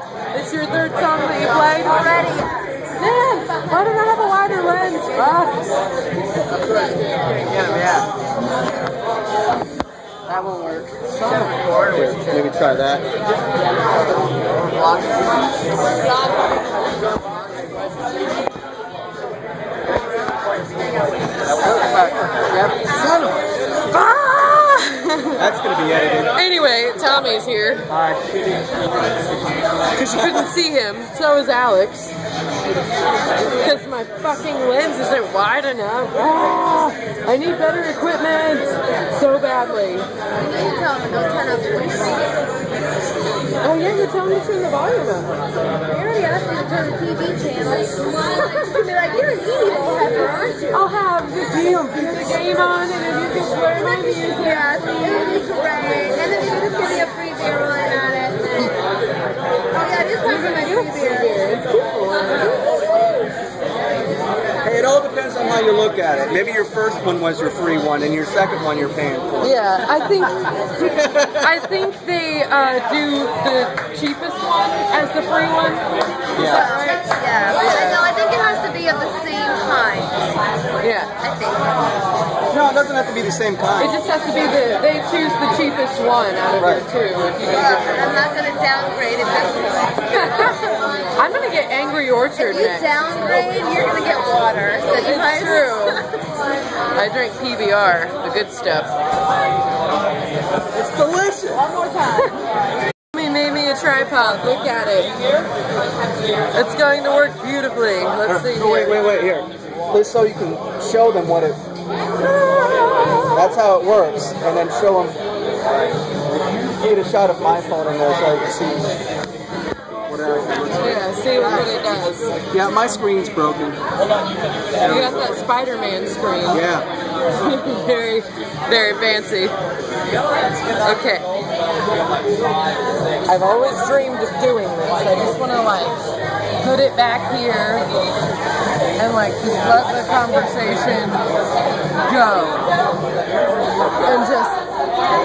It's your third song that you played? Already. Man, why did I have a wider lens? Yeah, yeah. Here, maybe try that. Ah! That's gonna be edited. Anyway, Tommy's here. Because you couldn't see him. So is Alex. Because my fucking lens isn't wide enough. Ah, I need better equipment so badly. You tell Oh yeah, you're telling me to turn the volume up. You already asked me to turn the TV channel. Like, you're an evil aren't you? I'll have the. Put the game on and then you can play my music. Yeah, so it would be great. And then you just give me a free beer while I'm at it. Oh yeah, just pass me my free beer. It's cool. Hey, it all depends on how you look at it. Maybe your first one was your free one, and your second one you're paying for. Yeah, I think I think they uh, do the cheapest one as the free one. Is Yeah. that right? Yeah, but I know, I think it has to be of the same kind. Yeah. I think. No, it doesn't have to be the same kind. It just has to be the they choose the cheapest one out of Right. the two. If you Look, can I'm not gonna downgrade it this way. I'm gonna get Angry Orchard If you next. downgrade, you're gonna get water. So It's might true. I drink PBR, the good stuff. It's delicious. One more time. Mommy made me a tripod. Look at it. It's going to work beautifully. Let's see. No, wait, wait, wait, here. Just so you can show them what it. That's how it works, and then show them. Get a shot of my phone in there so you can see what it actually looks like. Yeah, see what it does. Yeah, my screen's broken. You got that Spider-Man screen. Yeah. very, very fancy. Okay. I've always dreamed of doing this. I just want to like put it back here and like just let the conversation go. And just,